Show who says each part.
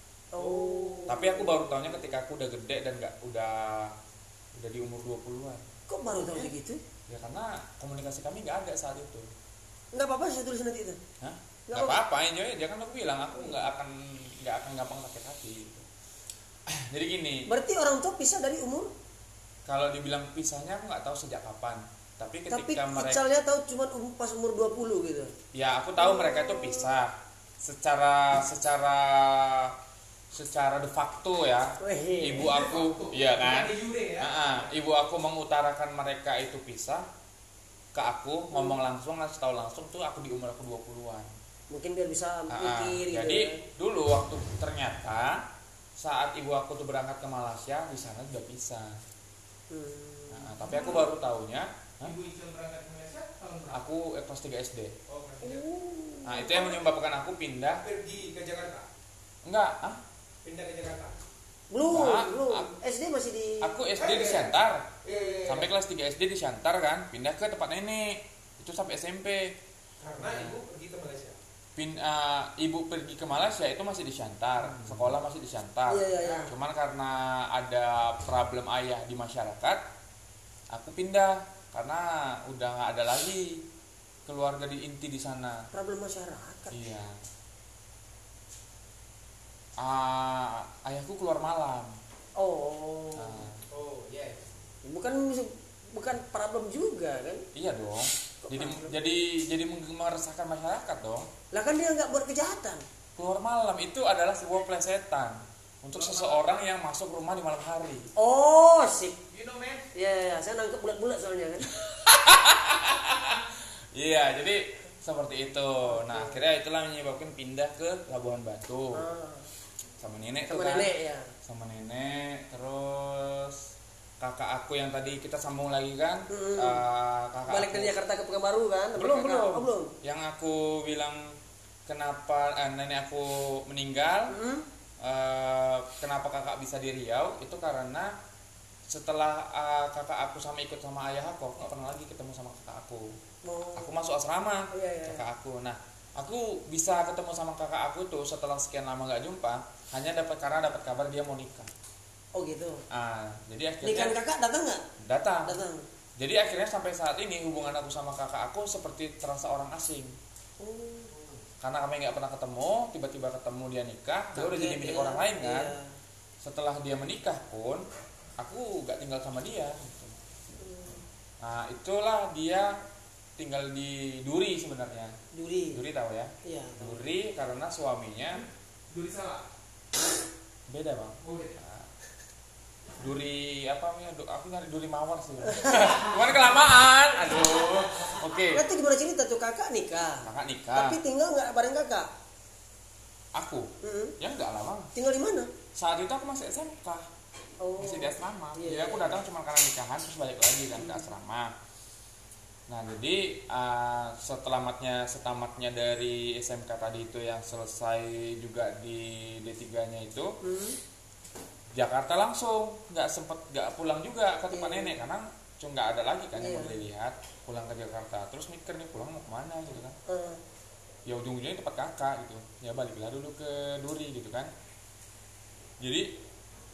Speaker 1: Oh.
Speaker 2: tapi aku baru tahunya ketika aku udah gede dan nggak udah udah di umur 20-an
Speaker 1: Kok baru tahu kayak gitu?
Speaker 2: ya karena komunikasi kami nggak ada saat itu
Speaker 1: Nggak apa-apa saya tulis nanti itu.
Speaker 2: Hah?
Speaker 1: Nggak
Speaker 2: Nggak apa-apa enjoy aja kan aku bilang aku nggak akan nggak akan gampang sakit hati gitu. jadi gini
Speaker 1: Berarti orang tua pisah dari umur?
Speaker 2: kalau dibilang pisahnya aku nggak tahu sejak kapan tapi ketika
Speaker 1: tapi
Speaker 2: mereka
Speaker 1: Icalnya tahu cuma um- pas umur 20 gitu.
Speaker 2: ya aku tahu mereka itu pisah secara secara secara de facto ya
Speaker 1: Weh.
Speaker 2: ibu aku iya kan
Speaker 3: Di Yure ya.
Speaker 2: Ah, ah. ibu aku mengutarakan mereka itu pisah ke aku ngomong langsung ngasih tahu langsung tuh aku di umur aku 20-an
Speaker 1: Mungkin biar bisa
Speaker 2: Ah, ah.
Speaker 1: mikir gitu.
Speaker 2: jadi
Speaker 1: ya.
Speaker 2: dulu waktu ternyata saat ibu aku tuh berangkat ke Malaysia di sana sudah pisah
Speaker 1: Hmm.
Speaker 2: Nah, tapi aku baru tahunya hah?
Speaker 3: Ibu Ical berangkat ke Malaysia tahun berapa?
Speaker 2: aku eh, kelas 3 SD
Speaker 3: Oh, kelas tiga.
Speaker 2: nah itu yang menyebabkan aku pindah
Speaker 3: Pergi ke Jakarta.
Speaker 2: enggak ah
Speaker 3: Pindah ke Jakarta.
Speaker 1: Belum,
Speaker 2: Nah,
Speaker 1: belum.
Speaker 2: aku-
Speaker 1: SD masih di
Speaker 2: aku SD di Siantar
Speaker 3: Iya, iya, iya.
Speaker 2: sampai kelas 3 SD di Siantar kan pindah ke tempat nenek itu sampai SMP
Speaker 3: karena ibu pergi ke Malaysia.
Speaker 2: Pin, eh, ibu pergi ke Malaysia itu masih di Siantar sekolah masih di Siantar
Speaker 1: Hmm. Iya, iya, iya.
Speaker 2: cuman karena ada problem ayah di masyarakat aku pindah karena udah nggak ada lagi keluarga di inti di sana
Speaker 1: problem masyarakat.
Speaker 2: iya Ah, ayahku keluar malam
Speaker 1: Oh.
Speaker 2: Ah,
Speaker 3: Oh, yes.
Speaker 1: Bukan bukan problem juga kan?
Speaker 2: iya dong jadi jadi jadi meng- meresahkan masyarakat dong
Speaker 1: Lah kan dia nggak buat kejahatan.
Speaker 2: keluar malam itu adalah sebuah plesetan untuk seseorang yang masuk rumah di malam hari
Speaker 1: Oh, sip.
Speaker 3: You know, man.
Speaker 1: Ya, ya, ya. saya nangkep bulat-bulat soalnya kan.
Speaker 2: Iya, jadi seperti itu. Nah, akhirnya itulah menyebabkan pindah ke Labuhan Batu
Speaker 1: Ah,
Speaker 2: sama nenek tuh
Speaker 1: sama
Speaker 2: Oh. kan.
Speaker 1: nenek ya.
Speaker 2: Sama nenek, terus kakak aku yang tadi kita sambung lagi kan.
Speaker 1: Hmm.
Speaker 2: eh, kakak
Speaker 1: Balik
Speaker 2: aku.
Speaker 1: dari Jakarta ke Pekanbaru kan? Sampai
Speaker 2: Belum,
Speaker 1: kakak.
Speaker 2: belum.
Speaker 1: Oh, belum.
Speaker 2: Yang aku bilang kenapa eh, nenek aku meninggal,
Speaker 1: Hmm?
Speaker 2: eh, kenapa kakak bisa di Riau itu karena setelah eh, kakak aku sama ikut sama ayah aku, aku nggak pernah lagi ketemu sama kakak aku
Speaker 1: Mau
Speaker 2: aku masuk asrama
Speaker 1: Iya, iya,
Speaker 2: kakak aku nah aku bisa ketemu sama kakak aku tuh setelah sekian lama nggak jumpa hanya dapat karena dapat kabar dia mau nikah
Speaker 1: Oh gitu.
Speaker 2: ah jadi Ah.
Speaker 1: Nikahan
Speaker 2: akhirnya
Speaker 1: kakak datang nggak?
Speaker 2: datang
Speaker 1: Datang.
Speaker 2: jadi akhirnya sampai saat ini hubungan aku sama kakak aku seperti terasa orang asing
Speaker 1: Oh.
Speaker 2: karena kami nggak pernah ketemu tiba-tiba ketemu dia nikah dia udah
Speaker 1: Kaget
Speaker 2: jadi milik
Speaker 1: ya.
Speaker 2: orang lain kan
Speaker 1: Iya.
Speaker 2: setelah dia menikah pun aku nggak tinggal sama dia gitu.
Speaker 1: Hmm.
Speaker 2: nah itulah dia tinggal di Duri sebenarnya
Speaker 1: Duri.
Speaker 2: Duri tahu ya
Speaker 1: Iya.
Speaker 2: Duri karena suaminya
Speaker 3: Duri salah.
Speaker 2: beda bang.
Speaker 3: Oh, beda.
Speaker 2: Nah, Duri apa namanya? Du- Aku nyari Duri Mawar sih. Bang. Cuman kelamaan. Aduh. Oke.
Speaker 1: Berarti gimana cerita tuh kakak nikah.
Speaker 2: Kakak nikah.
Speaker 1: Tapi tinggal nggak bareng kakak?
Speaker 2: Aku
Speaker 1: Hmm.
Speaker 2: ya enggak lama.
Speaker 1: Tinggal di mana?
Speaker 2: Saat itu aku masih SMK,
Speaker 1: Oh.
Speaker 2: masih di asrama.
Speaker 1: Iya,
Speaker 2: Jadi aku
Speaker 1: iya.
Speaker 2: datang cuma karena nikahan terus balik lagi kan ke asrama. Nah jadi eh, setamatnya setamatnya dari SMK tadi itu yang selesai juga di D3 nya itu
Speaker 1: Hmm.
Speaker 2: Jakarta langsung nggak sempet nggak pulang juga ke tempat
Speaker 1: Iya.
Speaker 2: nenek karena cuma nggak ada lagi kan yang
Speaker 1: Iya.
Speaker 2: mau dilihat pulang ke Jakarta terus mikir nih pulang mau kemana gitu kan
Speaker 1: Eh,
Speaker 2: ya ujung-ujungnya tempat kakak gitu ya baliklah dulu ke Duri gitu kan jadi